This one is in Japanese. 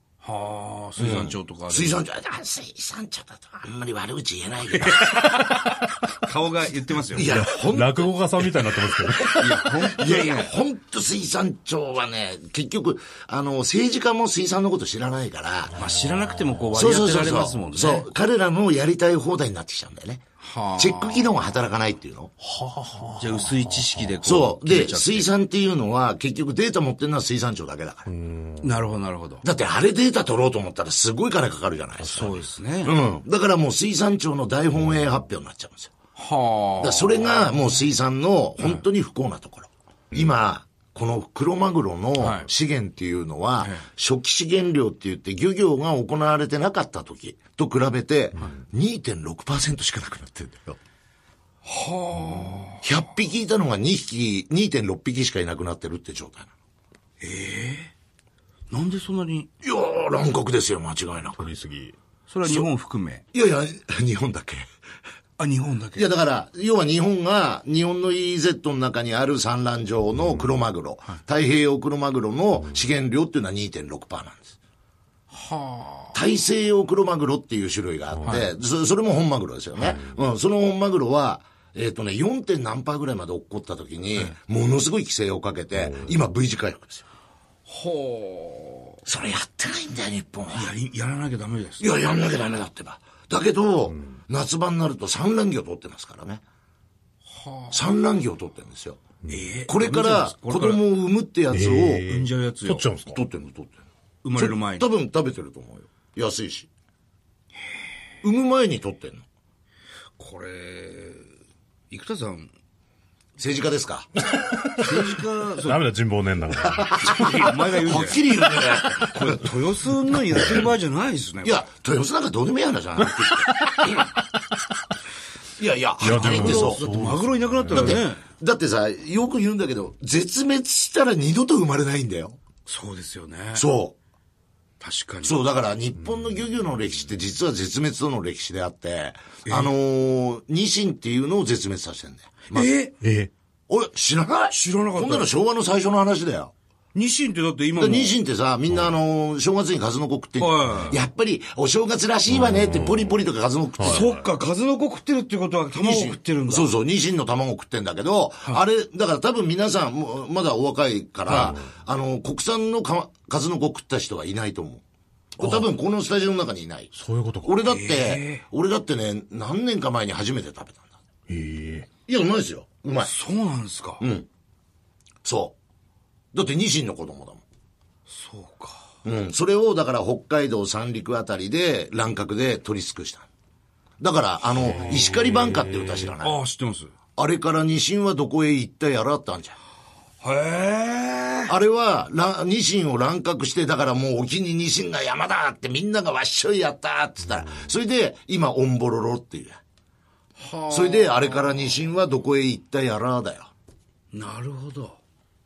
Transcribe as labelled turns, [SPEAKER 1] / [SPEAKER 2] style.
[SPEAKER 1] はあ、水産庁とかで。
[SPEAKER 2] 水産庁、あ水産庁だとあんまり悪口言えないけど。
[SPEAKER 1] 顔が言ってますよ。
[SPEAKER 2] い
[SPEAKER 1] いや、
[SPEAKER 2] や、ほん、い
[SPEAKER 3] 落語家さんみたいになってますけど。
[SPEAKER 1] ほんと
[SPEAKER 2] やいや、ほんと水産庁はね、結局、あの、政治家も水産のこと知らないから、
[SPEAKER 1] まあ知らなくてもこう割
[SPEAKER 2] そう
[SPEAKER 1] り
[SPEAKER 2] そ
[SPEAKER 1] 当てら
[SPEAKER 2] うそう
[SPEAKER 1] れ
[SPEAKER 2] そ
[SPEAKER 1] ますもん
[SPEAKER 2] う。
[SPEAKER 1] ね。
[SPEAKER 2] そう。彼らのやりたい放題になってきちゃうんだよね。
[SPEAKER 1] はあ
[SPEAKER 2] チェック機能が働かないっていうの
[SPEAKER 1] じゃあ薄い知識でこう。
[SPEAKER 2] そう。
[SPEAKER 1] 切れ
[SPEAKER 2] で、
[SPEAKER 1] ちゃっ
[SPEAKER 2] 水産っていうのは、結局データ持ってるのは水産庁だけだか
[SPEAKER 1] て
[SPEAKER 2] ら。
[SPEAKER 1] なるほど、なるほど。
[SPEAKER 2] だってあれデータ取ろうと思ったらすごい金かかるじゃないですか。
[SPEAKER 1] そうですね。
[SPEAKER 2] うん。だからもう水産庁の大本営発表になっちゃうんですよ。だ
[SPEAKER 1] は
[SPEAKER 2] からそれがもう水産の本当に不幸なところ。今、このクロマグロの
[SPEAKER 1] はい
[SPEAKER 2] 資源っていうのは、初期資源量って言って漁業が行われてなかった時と比べて、2.6%しかなくなってるんだよ。は100匹いたのが2匹、2.6匹しかいなくなってるって状態な
[SPEAKER 1] あ。なんでそんなに、
[SPEAKER 2] の。いやー、乱獲ですよ、間違いな く。
[SPEAKER 3] 取りすぎ。
[SPEAKER 1] それは日本含め。
[SPEAKER 2] いやいや、日本だけ。
[SPEAKER 1] あ、日本だけ。
[SPEAKER 2] いや、だから、要は日本が、日本の EEZ の中にある産卵場のクロマグロ、太平洋クロマグロの資源量っていうのは2.6%なんです。は大西洋クロマグロっていう種類があって、そそれも本マグロですよね。うん、その本マグロは、えっ、とね、4. 点何パーぐらいまで落っこった時に、ものすごい規制をかけて、今 V 字回復ですよ。ほう。それやってないんだよ、日本は。
[SPEAKER 1] いややらなきゃダメです
[SPEAKER 2] い。や、やんなきゃダメだってば。だけど、夏場になると産卵魚取ってますからね。産卵魚を取ってるんですよ。
[SPEAKER 1] ええ
[SPEAKER 2] これから
[SPEAKER 1] こ
[SPEAKER 2] 子
[SPEAKER 1] れから
[SPEAKER 2] 供を産むってやつを、
[SPEAKER 1] 産んじゃうやつ
[SPEAKER 3] 取
[SPEAKER 1] よ
[SPEAKER 3] っ。ちゃうんですか
[SPEAKER 2] 取ってるの取ってる
[SPEAKER 1] 生まれる前
[SPEAKER 2] 多
[SPEAKER 1] に。
[SPEAKER 2] 分食べてると思うよ。安いし。産む前に取ってんの。
[SPEAKER 1] これ、生田さん、
[SPEAKER 2] 政治家ですか
[SPEAKER 1] 政治 家、そう
[SPEAKER 3] ダメだ、人望ねえんだから。
[SPEAKER 1] お前が言うんだ
[SPEAKER 2] は
[SPEAKER 1] よ
[SPEAKER 2] っ。きり 言うね。
[SPEAKER 1] これ、豊洲のやってる場合じゃないですね。
[SPEAKER 2] い、や、豊洲なんかどうでもいい話じ ゃないいやいや、はっきり言って
[SPEAKER 1] そ
[SPEAKER 2] そう
[SPEAKER 1] う。だってマグロいなくなったらね。
[SPEAKER 2] だってさ、よく言うんだけど、絶滅したら二度と生まれないんだよ。
[SPEAKER 1] そうですよね。
[SPEAKER 2] そう。
[SPEAKER 1] 確かに。
[SPEAKER 2] そう、だから日本の漁業の歴史って実は絶滅との歴史であって、あのー、ニシンっていうのを絶滅させてんだよ。まあ、
[SPEAKER 1] え
[SPEAKER 3] え
[SPEAKER 2] おい、知らない
[SPEAKER 1] 知らなかった
[SPEAKER 2] こんなの昭和の最初の話だよ。
[SPEAKER 1] ニシンってだって今
[SPEAKER 2] で
[SPEAKER 1] も。
[SPEAKER 2] ニシンってさ、みんなあのー、正月に数の子食ってんじゃん
[SPEAKER 1] はい
[SPEAKER 2] やっぱり、お正月らしいわねってポリポリとか数の子食ってんじゃん
[SPEAKER 1] そっか、数の子食ってるってことは卵
[SPEAKER 2] ニシン
[SPEAKER 1] 食ってるんだ。
[SPEAKER 2] そうそう、ニシンの卵食ってんだけど、あれ、だから多分皆さん、もうまだお若いから、あの、国産のか数の子食った人はいないと思う。これ多分このスタジオの中にいない。
[SPEAKER 3] そういうことか。
[SPEAKER 2] 俺だって、俺だってね、何年か前に初めて食べたんだ。
[SPEAKER 3] ええ
[SPEAKER 2] いや、うまいですよ。うまい。
[SPEAKER 1] そうなんですか。
[SPEAKER 2] そう。だってニシンの子供だもん。
[SPEAKER 1] そうか。
[SPEAKER 2] うん。それを、だから北海道三陸あたりで乱獲で取り尽くした。だから、あの、石狩晩歌って歌知らない。
[SPEAKER 1] ああ、知ってます。へ
[SPEAKER 2] あれからニシンはどこへ行ったやらってあんじゃん。
[SPEAKER 1] え。
[SPEAKER 2] あれは、らニシンを乱獲して、だからもう沖にニシンが山だってみんながわっしょいやったーって言ったら、それで今、オンボロロっていう。それで、あれからニシンはどこへ行ったやらだよ。
[SPEAKER 1] なるほど。